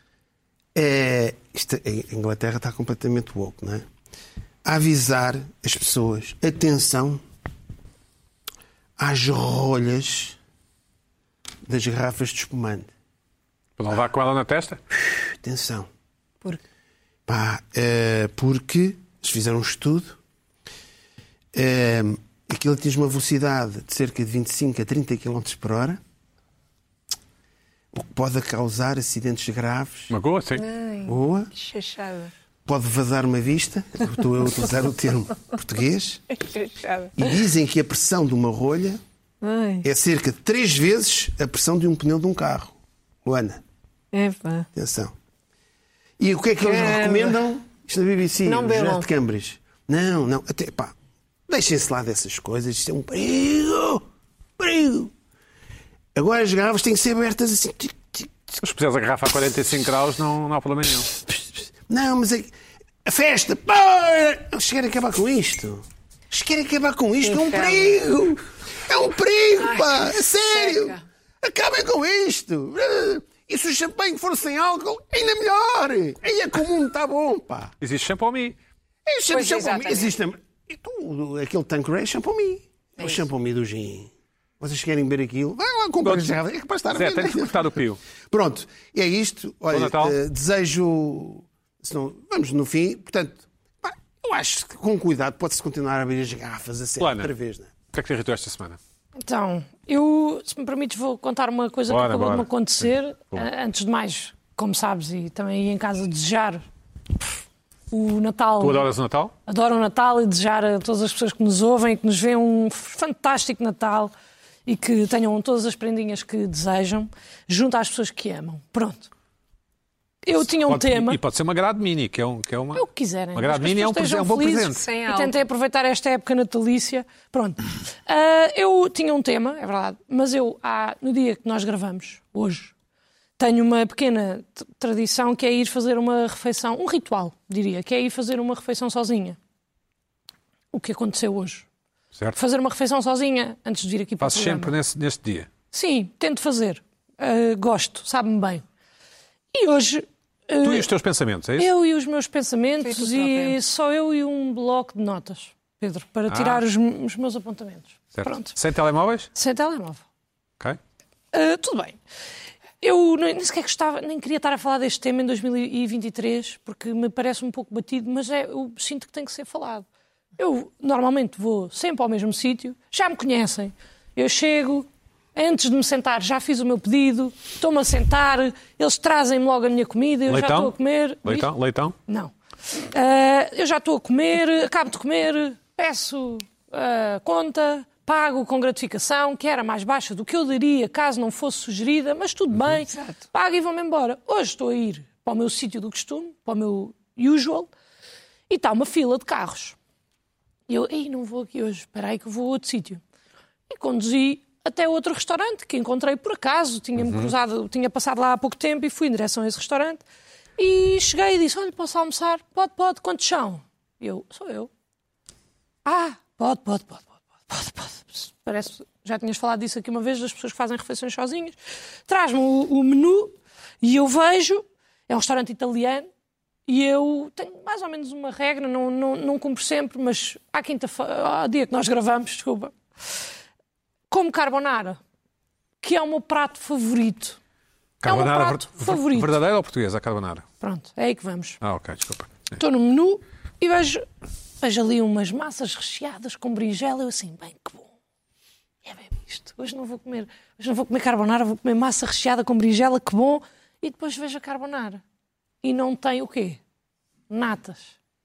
É, isto- a Inglaterra está completamente woke, não é? A avisar as pessoas, atenção às rolhas das garrafas de espumante. Para não levar com ela na testa? Atenção. Porque Pá, eh, porque eles fizeram um estudo. eh, aquilo atinge uma velocidade de cerca de 25 a 30 km por hora, o que pode causar acidentes graves. Magoa, sim. Boa. que chachada. Pode vazar uma vista. Estou eu a utilizar o termo português. Que chachada. E dizem que a pressão de uma rolha Ai, é cerca de três vezes a pressão de um pneu de um carro. Luana, epá. atenção. E o que é que eles Caramba. recomendam? Isto na BBC, Não no bebam. Jornal de Cambridge. Não, não, até pá, deixem-se lá dessas coisas, isto é um perigo! Perigo! Agora as garrafas têm que ser abertas assim. tic, tic, tic. Mas se puseres a garrafa a 45 graus, não, não há problema nenhum. Não, mas é... que- a festa, pá! Eles querem acabar com isto. Eles querem acabar com isto, é um Inferno. perigo! É um perigo, pá! É sério! seca. Acabem com isto! E se o champanhe for sem álcool, ainda melhor! Aí é comum, está bom, pá! Existe shampoo me. Existe Pois, champomi. exatamente. Existe. Então, aquele Tanqueray é champomi. É o champomi do gin. Vocês querem beber aquilo? Vai lá comprar Pronto. já. É capaz de estar a Zé, tens de vender. cortar o pio. Pronto, é isto. Olha, Natal. eh, desejo. se não- vamos no fim. Portanto, pá, eu acho que com cuidado pode-se continuar a abrir as garrafas a sério Plana. outra vez, não é? O que é que te irritou esta semana? Então, eu, se me permites, vou contar uma coisa Bora, que acabou de bora. me acontecer. Ah, Antes de mais, como sabes, e também aí em casa desejar pff, o Natal. Tu adoras o Natal? Adoro o Natal e desejar a todas as pessoas que nos ouvem e que nos veem um fantástico Natal e que tenham todas as prendinhas que desejam, junto às pessoas que amam. Pronto. Eu tinha um Pode- tema. E pode ser uma grade mini, que é, um, que é uma. É o que quiserem. Uma grade Mas que as mini é um, pessoas presente- é um bom estejam felizes. presente. Sem Eu álcool. tentei aproveitar esta época natalícia. Pronto. Ah, eu tinha um tema, é verdade, mas eu, há- no dia que nós gravamos, hoje, tenho uma pequena t- tradição que é ir fazer uma refeição, um ritual, diria, que é ir fazer uma refeição sozinha. O que aconteceu hoje? Certo? Fazer uma refeição sozinha antes de vir aqui para Faço o programa. sempre nesse, neste dia. Sim, tento fazer. Ah, gosto, sabe-me bem. E hoje. ah, Tu e os teus pensamentos, é isso? eu e os meus pensamentos Feito próprio. e só eu e um bloco de notas, Pedro, para tirar os, os meus apontamentos. Certo. Pronto. Sem telemóveis? Sem telemóvel. Ok. Ah, tudo bem. Eu nem nem sequer gostava, nem queria estar a falar deste tema em 2023, porque me parece um pouco batido, mas é, eu sinto que tem que ser falado. Eu normalmente vou sempre ao mesmo sítio, já me conhecem. Eu chego, antes de me sentar, já fiz o meu pedido, estou-me a sentar, eles trazem-me logo a minha comida, eu já estou a Leitão? comer. É um Leitão? Leitão? Não. Ah, eu já estou a comer, acabo de comer, peço ah, conta, pago com gratificação, que era mais baixa do que eu daria caso não fosse sugerida, mas tudo bem, pago e vou-me embora. Hoje estou a ir para o meu sítio do costume, para o meu usual, e está uma fila de carros. E eu, ei, não vou aqui hoje, espera aí que eu vou a outro sítio. E conduzi até outro restaurante que encontrei por acaso, tinha-me cruzado, tinha passado lá há pouco tempo e fui em direção a esse restaurante. E cheguei e disse: Olha, posso almoçar? Pode, pode, quantos são? Eu, sou eu. Ah, pode, pode, pode, pode, pode, pode, pode. Parece, já tinhas falado disso aqui uma vez, das pessoas que fazem refeições sozinhas. Traz-me o, o menu e eu vejo, é um restaurante italiano, e eu tenho mais ou menos uma regra, não, não, não cumpro sempre, mas à quinta-feira, ao dia que nós gravamos, desculpa, como carbonara, que é o meu prato favorito. é o meu prato ver- ver- favorito. Verdadeira ou portuguesa? A carbonara. Pronto, é aí que vamos. Ah, ok, desculpa. É. Estou no menu e vejo, vejo ali umas massas recheadas com berinjela. Eu assim, bem, que bom. É bem isto. Hoje não vou comer, hoje não vou comer carbonara, vou comer massa recheada com berinjela, que bom. E depois vejo a carbonara. E não tem o quê? Natas.